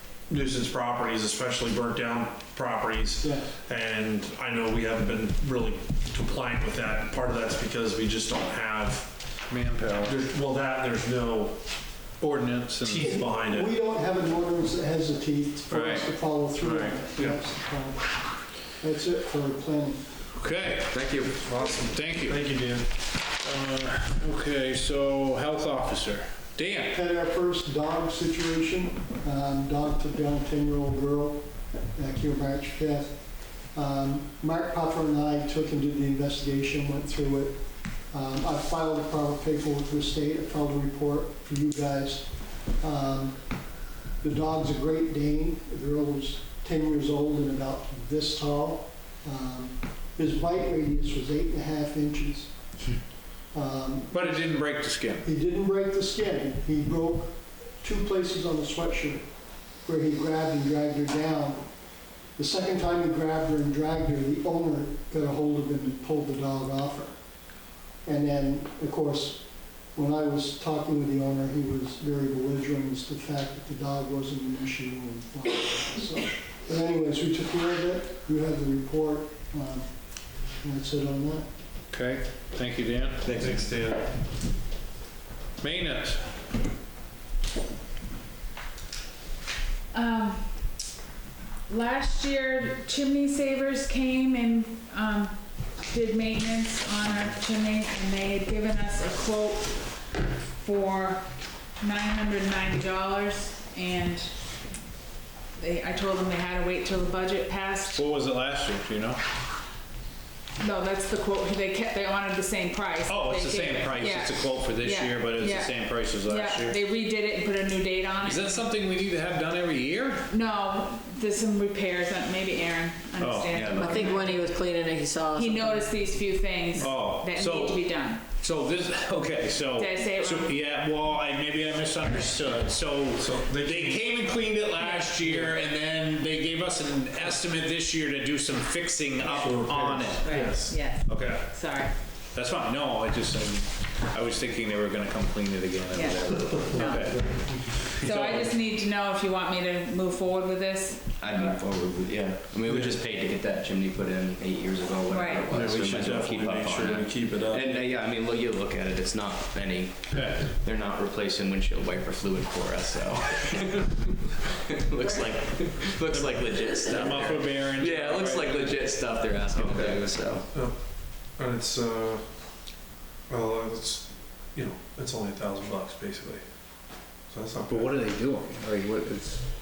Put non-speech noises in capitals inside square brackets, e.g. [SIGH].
nuisance properties, especially burnt down properties. Yeah. And I know we haven't been really compliant with that. Part of that's because we just don't have, manpower, there's- well, that, there's no ordinance and, teeth behind We it. don't have an ordinance that has the teeth for us to Right. follow through. on. Right. Yeah. That's the problem. That's it for planning. okay, Thank you. Awesome. thank you. Thank you, Dan. Uh, Okay, so health officer, Dan. Had our first dog situation. Um, Dog took down a 10-year-old girl back here March 5th. Um, Mark Popper and I took and did the investigation, went through it. Um, I filed the proper paperwork with the state, I filed a report for you guys. Um, The dog's a Great Dane. The girl was 10 years old and about this tall. Um, His bite radius was eight and a half inches. Um, But it didn't break the skin. he didn't break the skin. He broke two places on the sweatshirt where he grabbed and dragged her down. The second time he grabbed her and dragged her, the owner got a hold of him and pulled the dog off her. And then, of course, when I was talking with the owner, he was very belligerent as to the fact that the dog wasn't an issue. and blah, blah, blah. So, But anyways, we took care of it. You have the report. um, And that's it on that. Okay, thank you, Dan. Thanks, Dan. Maintenance, Um, last year, chimney savers came and, um, did maintenance on our chimney, and they had given us a quote for nine hundred ninety dollars, and they, I told them they had to wait till the budget passed. what was it last year, do you know? No, that's the quote, they kept, they wanted the same price. Oh, it's They the gave same it. price, Yeah. it's a quote for this Yeah. year, but it's the Yeah. same price as last Yeah, year. they redid it and put a new date on Is it. that something we need to have done every year? No, there's some repairs, uh, maybe Aaron Oh, yeah, understands. no. I think when he was cleaning it, he saw He something. noticed these few things Oh, that so- need to be done. So this, [LAUGHS] okay, so. Did I say it so- wrong? Yeah, well, I, maybe I misunderstood. So, they- they came and cleaned it last year, and then they gave us an estimate this year to do some fixing up on it. Yes. Yes, Okay, sorry. that's fine, no, I just, um, I was thinking they were gonna come clean it again and [LAUGHS] Yeah. whatever. No. Okay. Um, So I just need to know if you want me to move forward with this. I'd move forward with, yeah. I mean, we just paid to get that chimney put in eight years ago, whatever it Right. Yeah, was. so we might should as well keep definitely up make on sure it. we keep it up. And uh, yeah, I mean, look, you look at it, it's not any, Okay. they're not replacing windshield wiper fluid for us, so. [LAUGHS] Looks like, looks like legit stuff. I'm up they're- for bearing. Yeah, it looks like legit stuff they're asking to do, so. And it's, uh, well, it's, you know, it's only a thousand bucks basically. So that's not But bad. what are they doing? Like, what, it's,